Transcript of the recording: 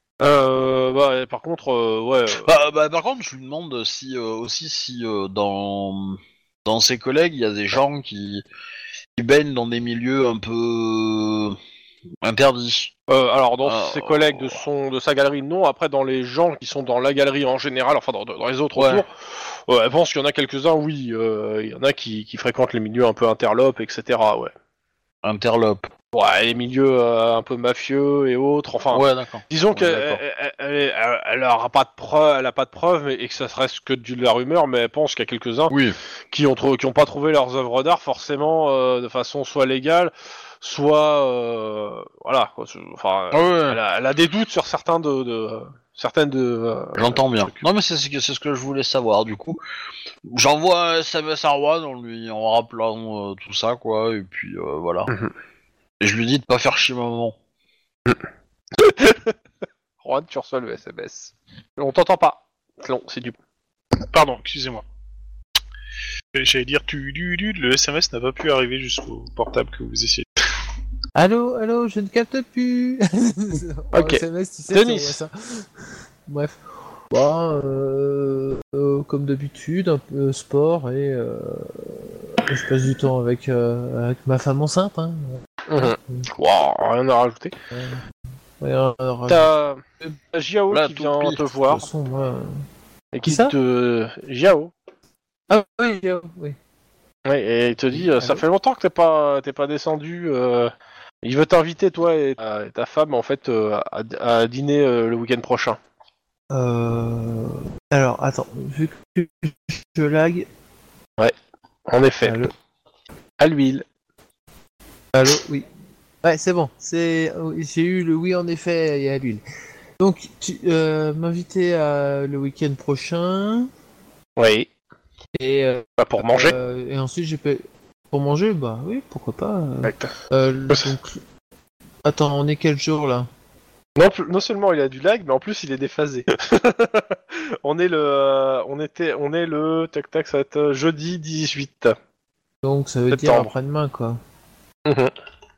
Euh, bah, et par contre, euh, ouais. euh, Bah, bah, par contre, je lui demande si euh, aussi si euh, dans dans ses collègues il y a des gens qui, qui baignent dans des milieux un peu euh, interdits. euh, alors, dans Ah, ses collègues de, oh. son, de sa galerie, non. Après, dans les gens qui sont dans la galerie en général, enfin, dans, dans les autres Ouais. autour, euh, elle pense qu'il y en a quelques-uns, oui. euh, Il y en a qui, qui fréquentent les milieux un peu interlopes, etc., ouais. Interlope. Ouais, les milieux euh, un peu mafieux et autres, enfin... ouais, d'accord. Disons eh, Ouais, qu'elle d'accord. elle, euh, elle- elle- elle- elle aura pas de preuve, elle a pas de preuves mais- et que ça reste que de la rumeur, mais elle pense qu'il y a quelques-uns Oui. qui ont trou- qui ont pas trouvé leurs œuvres d'art forcément euh, de façon soit légale, soit euh, voilà. quoi, c'est- enfin, Ah ouais. elle, a, elle a des doutes sur certains de, de- certaines de. euh, J'entends bien. Non, mais c'est ce que c'est ce que je voulais savoir. Du coup, j'envoie un SMS à Juan en lui en rappelant euh, tout ça, quoi. Et puis euh, voilà. Et je lui dis de pas faire chier maman. Juan, tu reçois le SMS. On t'entend pas. C'est long, c'est du. Pardon, excusez-moi. Euh, J'allais dire tu du, du, le SMS n'a pas pu arriver jusqu'au portable que vous essayez. Allô, allô, je ne capte plus. En Ok. SMS, tu sais, Denis. ça envoie ça. Bref. Bah, euh, euh, comme d'habitude, un peu sport et euh, je passe du temps avec, euh, avec ma femme enceinte. Hein. Wow, rien à rajouter. Ouais, euh, euh, T'as t'as Jiao Là, qui tout vient pire. te de voir toute façon, moi, euh, et Qui qui ça te Jiao. Ah oui, euh, oui. Ouais, et il te dit, euh, ça Allô fait longtemps que t'es pas, t'es pas descendu. euh, il veut t'inviter, toi et, ta- et ta femme, en fait, euh, à, à dîner euh, le week-end prochain. Euh, Alors, attends, vu que je lag. En effet, Allô, à l'huile. allô, oui. Ouais, c'est bon. C'est, j'ai eu le oui en effet et à l'huile. Donc, tu euh, m'inviter à le week-end prochain Oui. et euh, Pas pour manger. euh, et ensuite j'ai payé pour manger. Bah oui, pourquoi pas. euh. Exact. Euh, donc- Attends, on est quel jour là Non, plus- non seulement il a du lag, mais en plus il est déphasé. on est le, euh, on était, on est le, tac tac, ça va être euh, jeudi 18. Donc ça veut dire Septembre. après-demain quoi. Mhm.